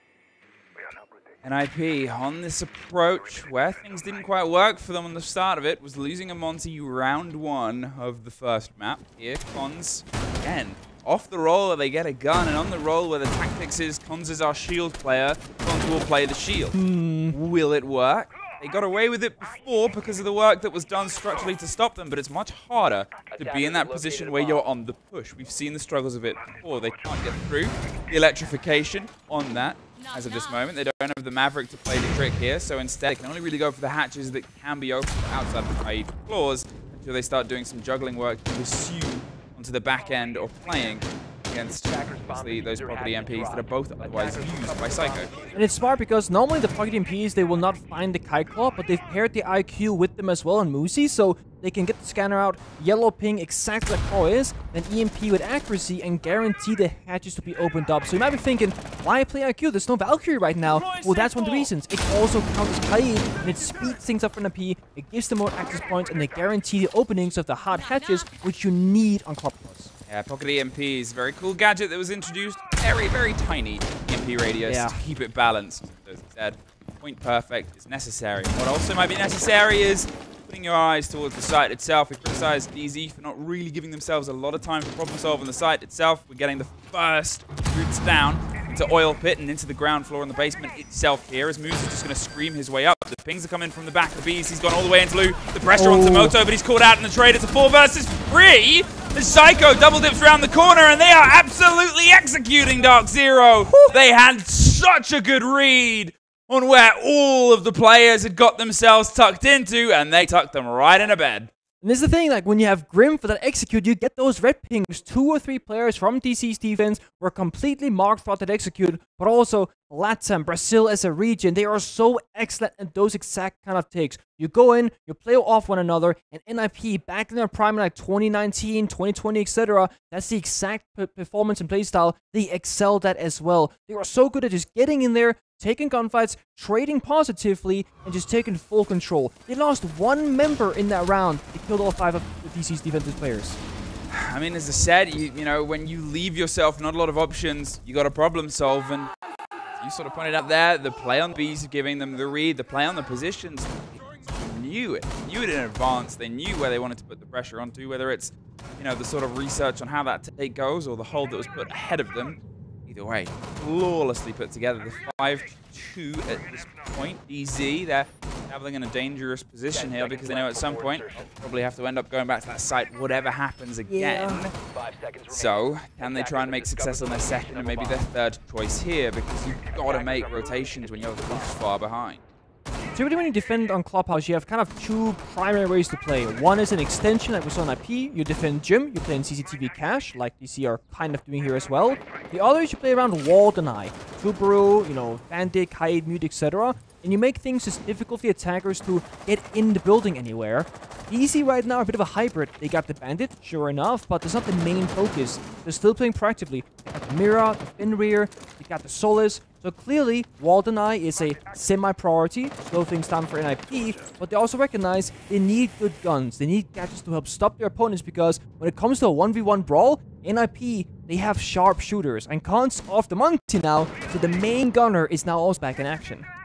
NIP on this approach where things didn't quite work for them on the start of it was losing a Monty round one of the first map. Here, Kondz again. Off the roll, where they get a gun, and on the roll where the tactics is, Kondz is our shield player. Kondz will play the shield. Hmm. Will it work? They got away with it before because of the work that was done structurally to stop them, but it's much harder to be in that position where you're on the push. We've seen the struggles of it before. They can't get through the electrification on that as of this moment. They don't have the Maverick to play the trick here, so instead they can only really go for the hatches that can be opened outside the IE floors until they start doing some juggling work to pursue onto the back end or playing against obviously those pocket EMPs that are both otherwise used by Psycho. And it's smart because normally the pocket EMPs, they will not find the Kite Claw, but they've paired the IQ with them as well on Muzi, so they can get the scanner out, yellow ping exactly like Claw is, then EMP with accuracy and guarantee the hatches to be opened up. So you might be thinking, why play IQ? There's no Valkyrie right now. Well, that's one of the reasons. It also counters Kaid, and it speeds things up for an AP, it gives them more access points, and they guarantee the openings of the hard hatches, which you need on Club Plus. Yeah, Pocket EMP is a very cool gadget that was introduced. Very, very tiny EMP radius Yeah. to keep it balanced. As I said, point perfect is necessary. What also might be necessary is putting your eyes towards the site itself. We criticize DZ for not really giving themselves a lot of time to problem solve on the site itself. We're getting the first roots down into Oil Pit and into the ground floor in the basement itself here as Moose is just going to scream his way up. The pings are coming from the back of the bees. He's gone all the way into Lou. The pressure Oh. Moto, but he's caught out in the trade. It's a four versus three. The Psycho double dips around the corner and they are absolutely executing Dark Zero. They had such a good read on where all of the players had got themselves tucked into and they tucked them right in a bed. And this is the thing, like when you have Grim for that execute, you get those red pings. Two or three players from DZ's defense were completely marked throughout that execute, but also Latam, Brazil as a region, they are so excellent at those exact kind of takes. You go in, you play off one another, and NIP back in their prime in like 2019, 2020, etc. That's the exact performance and playstyle they excelled at as well. They were so good at just getting in there, taking gunfights, trading positively, and just taking full control. They lost one member in that round. They killed all five of the DZ's defensive players. I mean, as I said, you, you know, when you leave yourself not a lot of options, you got to problem solve. And you sort of pointed out there, the play on the Bs giving them the read, the play on the positions, they knew it. Knew it in advance. They knew where they wanted to put the pressure onto, whether it's, you know, the sort of research on how that take goes or the hold that was put ahead of them. Either way, flawlessly put together. The 5-2 at this point. DZ, they're traveling in a dangerous position here because they know at some point they'll probably have to end up going back to that site, whatever happens again. Five seconds remaining. So, can they try and make success on their second and maybe their third choice here? Because you've got to make rotations when you're this far behind. Typically, when you defend on Clubhouse, you have kind of two primary ways to play. One is an extension, like we saw in IP. You defend Gym, you play in CCTV Cache, like DZ are kind of doing here as well. The other is you play around Wall Deny. Tubarão, you know, Bandit, Hide, Mute, etc. And you make things as difficult for the attackers to get in the building anywhere. DZ right now are a bit of a hybrid. They got the Bandit, sure enough, but that's not the main focus. They're still playing proactively. Got the Mira, the Fenrir, they got the Solis. So clearly, Wall Deny is a semi-priority, slow things down for NIP, but they also recognize they need good guns. They need gadgets to help stop their opponents because when it comes to a 1v1 brawl, NIP, they have sharp shooters, and Khan's off the Monty now, so the main gunner is now also back in action.